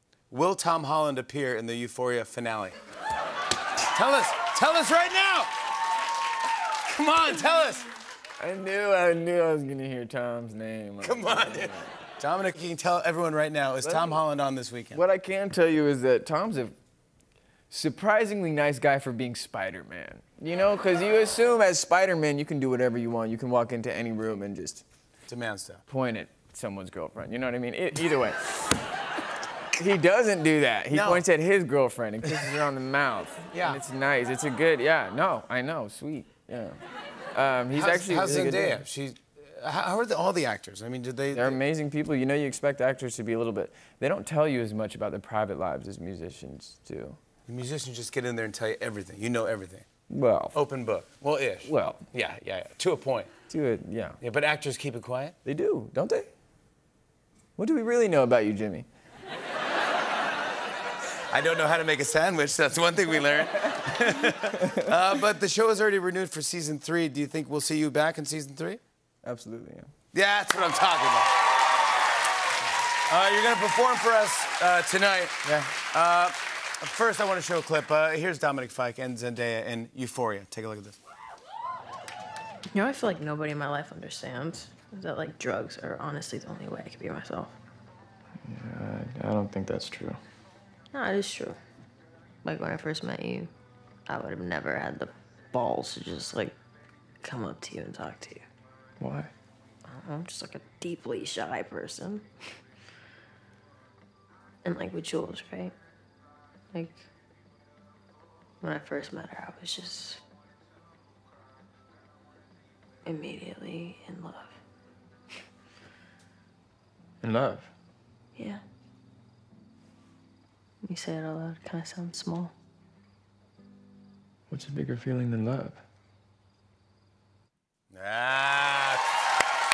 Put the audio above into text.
Will Tom Holland appear in the Euphoria finale? tell us. Tell us right now. Come on, tell us. I knew, I knew I was gonna hear Tom's name. Come on. Dominic, you can tell everyone right now. Is Tom Holland on this weekend? What I can tell you is that Tom's a surprisingly nice guy for being Spider-Man. You know, because you assume as Spider-Man you can do whatever you want. You can walk into any room and just It's a Demand stuff. point at someone's girlfriend. You know what I mean? E- either way. he doesn't do that. He No. points at his girlfriend and kisses her on the mouth. Yeah. And it's nice. It's a good, yeah, no, I know, sweet, yeah. Um, he's how's, actually how's really Zendaya? dude. How, are the, all the actors? I mean, did they? They're amazing people. You know, you expect actors to be a little bit, they don't tell you as much about their private lives as musicians do. the musicians just get in there and tell you everything. You know everything. Well, Open book. Well, ish. well, Yeah, yeah, yeah. To a point. To it, yeah. Yeah, but actors keep it quiet. They do, don't they? What do we really know about you, Jimmy? I don't know how to make a sandwich. That's one thing we learned. uh, but the show is already renewed for season three. Do you think we'll see you back in season three? Absolutely, yeah. Yeah, that's what I'm talking about. Uh, you're gonna perform for us uh, tonight. Yeah. Uh, first, I want to show a clip. Uh, here's Dominic Fike and Zendaya in Euphoria. Take a look at this. You know, I feel like nobody in my life understands is that like drugs are honestly the only way I can be myself. Yeah, I don't think that's true. No, it is true. Like when I first met you, I would have never had the balls to just like come up to you and talk to you. Why? Uh, I'm just like a deeply shy person. and like with Jules, right? Like when I first met her, I was just immediately in love. In love. Yeah. You say it out loud, kind of sounds small. What's a bigger feeling than love? That's,